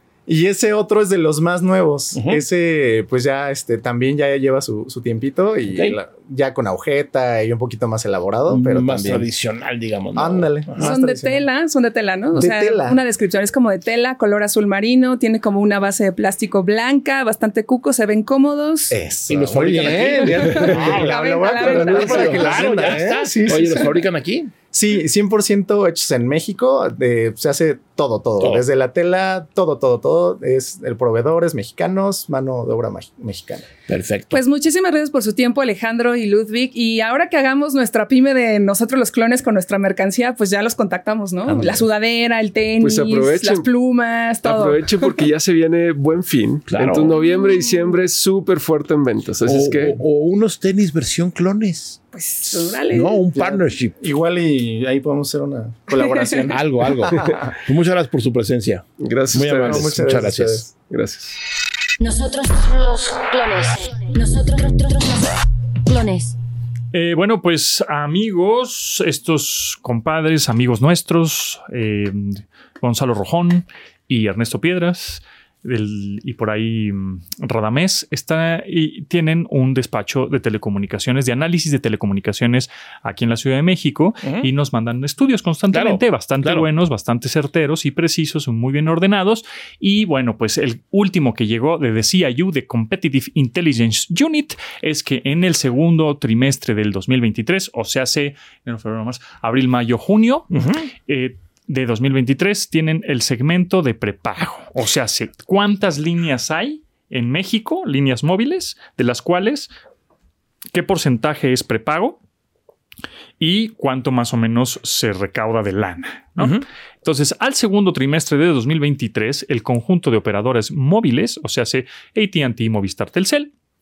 Y ese otro es de los más nuevos. Ujú. Ese, pues ya, este, también ya lleva su, su tiempito y Ok. la- ya con agujeta y un poquito más elaborado, pero más también. tradicional, digamos. ¿no? Ah. Ándale. Ajá. más Son de tradicional. tela, son de tela, ¿no? O De sea, tela. una descripción es como de tela, color azul marino, tiene como una base de plástico blanca, bastante cuco, se ven cómodos. Eso, Y los muy fabrican bien. aquí. Ah, Ya- la- la voy a venta, guardar la venta. para que la Claro, venda, ya ¿eh? está. Sí, sí, Oye, sí. ¿los fabrican aquí? Sí, 100% hechos en México. de- se hace todo, todo, Todo. Desde la tela, todo, todo, todo. Es el proveedor, es mexicanos, mano de obra maj- mexicana. Perfecto. Pues muchísimas gracias por su tiempo, Alejandro y Ludwig. Y ahora que hagamos nuestra pyme de nosotros los clones con nuestra mercancía, pues ya los contactamos, ¿no? Ándale. La sudadera, el tenis, Pues aprovechen. las plumas, todo. Aprovechen porque ya se viene buen fin. Claro. Oh, Entonces, noviembre, diciembre, súper fuerte en ventas. Pues, Así o, es que. o- o unos tenis versión clones. Pues órale. No, un Ya. partnership. Igual y ahí podemos hacer una colaboración. Algo, algo. Pues, Muchas gracias por su presencia. Gracias. Muy a ustedes. amables. muchas Muchas gracias gracias. a ustedes. Gracias. Nosotros los clones. Nosotros los clones. Eh, bueno, pues amigos, estos compadres, amigos nuestros, eh, Gonzalo Rojón y Ernesto Piedras, el- y por ahí mm, Radamés, está, y tienen un despacho de telecomunicaciones, de análisis de telecomunicaciones aquí en la Ciudad de México, Ujú. y nos mandan estudios constantemente, Claro, bastante claro. buenos, bastante certeros y precisos, muy bien ordenados. Y bueno, pues el último que llegó de The CIU, de Competitive Intelligence Unit, es que en el segundo trimestre del 2023, o sea, hace enero, febrero, marzo, abril, mayo, junio, eh, de 2023 tienen el segmento de prepago. O sea, se- ¿cuántas líneas hay en México, líneas móviles, de las cuales qué porcentaje es prepago y cuánto más o menos se recauda de lana? ¿no? Ujú. Entonces, al segundo trimestre de 2023, el conjunto de operadores móviles, o sea, se ATT, Movistar, Telcel,